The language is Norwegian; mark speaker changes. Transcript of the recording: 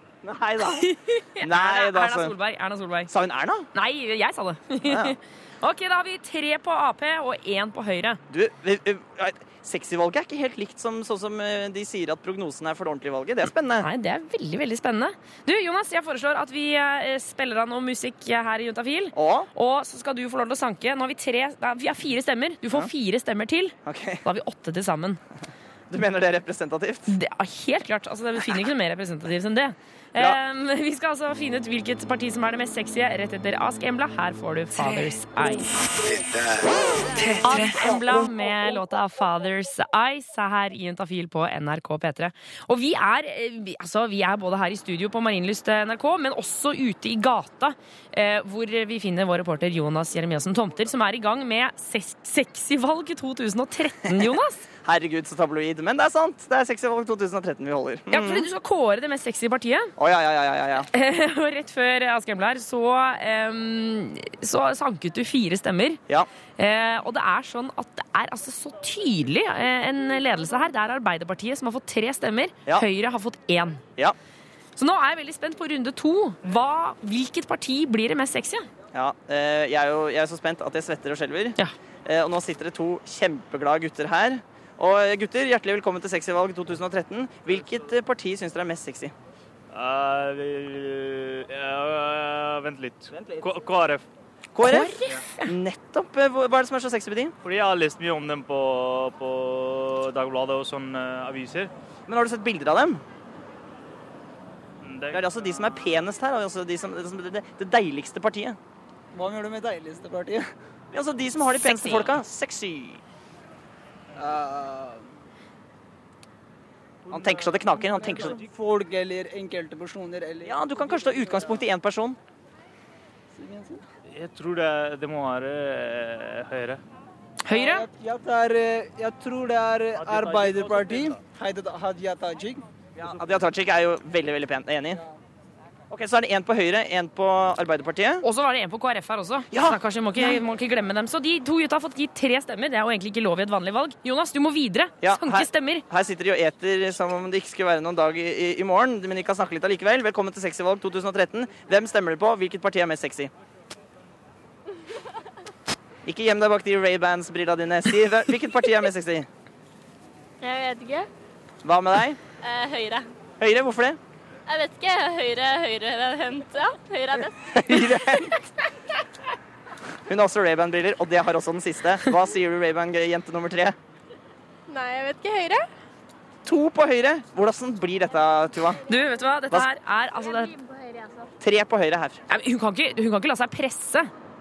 Speaker 1: Nei da. Nei da,
Speaker 2: Erna Solberg. Erna Solberg.
Speaker 1: Sa hun Erna?
Speaker 2: Nei, jeg sa det.
Speaker 1: Ja.
Speaker 2: ok, da har vi tre på Ap og én på Høyre.
Speaker 1: Du, Sexyvalget er ikke helt likt som sånn som eh, de sier at prognosen er for det ordentlige valget. Det er spennende.
Speaker 2: Nei, det er veldig, veldig spennende. Du, Jonas, jeg foreslår at vi eh, spiller av noe musikk eh, her i Juntafil. Og så skal du få lov til å sanke. Nå har vi tre nei, Vi har fire stemmer. Du får fire stemmer til.
Speaker 1: Okay.
Speaker 2: Da har vi åtte til sammen.
Speaker 1: Du mener det er representativt?
Speaker 2: Det er helt klart. Altså, det finner ikke noe mer representativt enn det. Eh, vi skal altså finne ut hvilket parti som er det mest sexy rett etter Ask Embla. Her får du Father's Eyes. Ask Embla med låta Father's Eyes er her i Juntafil på NRK P3. Og vi er, eh, altså, vi er både her i studio på Marienlyst eh, NRK, men også ute i gata, eh, hvor vi finner vår reporter Jonas Jeremiassen Tomter, som er i gang med Sexy Sexyvalg 2013, Jonas.
Speaker 1: Herregud, så tabloid. Men det er sant. Det er Sexyvalg 2013 vi holder.
Speaker 2: Ja, fordi du skal kåre det mest sexy partiet.
Speaker 1: Å, ja, ja, ja, ja, ja.
Speaker 2: og rett før Asgeir Embla her, så, um, så sanket du fire stemmer.
Speaker 1: Ja.
Speaker 2: Eh, og det er sånn at det er altså så tydelig eh, en ledelse her. Det er Arbeiderpartiet som har fått tre stemmer.
Speaker 1: Ja.
Speaker 2: Høyre har fått én.
Speaker 1: Ja.
Speaker 2: Så nå er jeg veldig spent på runde to. Hva, hvilket parti blir det mest sexy?
Speaker 1: Ja, eh, jeg, er jo, jeg er så spent at jeg svetter og skjelver. Ja. Og nå sitter det to kjempeglade gutter her. Og eh, gutter, hjertelig velkommen til Sexyvalg 2013. Hvilket eh, parti syns dere er mest sexy?
Speaker 3: Eh, ja, vent litt. KrF.
Speaker 1: KrF? Nettopp. Eh, Hva er det som er så sexy med de?
Speaker 3: Fordi jeg har lest mye om dem på, på Dagbladet og sånne aviser.
Speaker 1: Men har du sett bilder av dem?
Speaker 3: Det
Speaker 1: Det er altså de som er penest her. Altså de som, det, det, det deiligste partiet.
Speaker 4: Hva gjør du med deiligste partiet?
Speaker 1: Altså de som har de peneste
Speaker 4: Sexy.
Speaker 1: folka. Sexy. Han tenker så det knaker. Han tenker så
Speaker 4: Folk eller enkelte personer eller
Speaker 1: Ja, du kan kanskje ta utgangspunkt i én person.
Speaker 3: Jeg tror det, det må være eh, Høyre.
Speaker 2: Høyre?
Speaker 4: Jeg, tar, eh, jeg tror det er Arbeiderpartiet. Hadia Tajik.
Speaker 1: Ja, Hadia Tajik er jo veldig veldig pen. Enig. Ok, Så er det én på Høyre, én på Arbeiderpartiet.
Speaker 2: Og så var det en på KrF her også. Så da kanskje må ikke, må ikke glemme dem. Så de to gutta har fått gitt tre stemmer. Det er jo egentlig ikke lov i et vanlig valg. Jonas, du må videre.
Speaker 1: Ja,
Speaker 2: Sanke stemmer.
Speaker 1: Her sitter de og eter som om det ikke skulle være noen dag i, i, i morgen, men de kan snakke litt allikevel. Velkommen til Sexyvalg 2013. Hvem stemmer du på? Hvilket parti er mest sexy? Ikke gjem deg bak de Ray-Bans-brilla dine. Si hvilket parti er mest sexy?
Speaker 5: Jeg vet ikke.
Speaker 1: Hva med deg?
Speaker 5: Eh, høyre.
Speaker 1: Høyre, hvorfor det?
Speaker 5: Jeg vet ikke. Høyre, høyrehendt. Ja, høyre er best.
Speaker 1: Hun har også Ray-Ban-briller, og det har også den siste. Hva sier du, Ray-Ban-jente nummer tre?
Speaker 5: Nei, jeg vet ikke. Høyre?
Speaker 1: To på høyre. Hvordan blir dette, Tuva?
Speaker 2: Du, vet du hva? Dette
Speaker 1: Hva-
Speaker 2: her er altså det...
Speaker 1: Tre på høyre her.
Speaker 2: Ja, men hun, kan ikke, hun kan ikke la seg presse.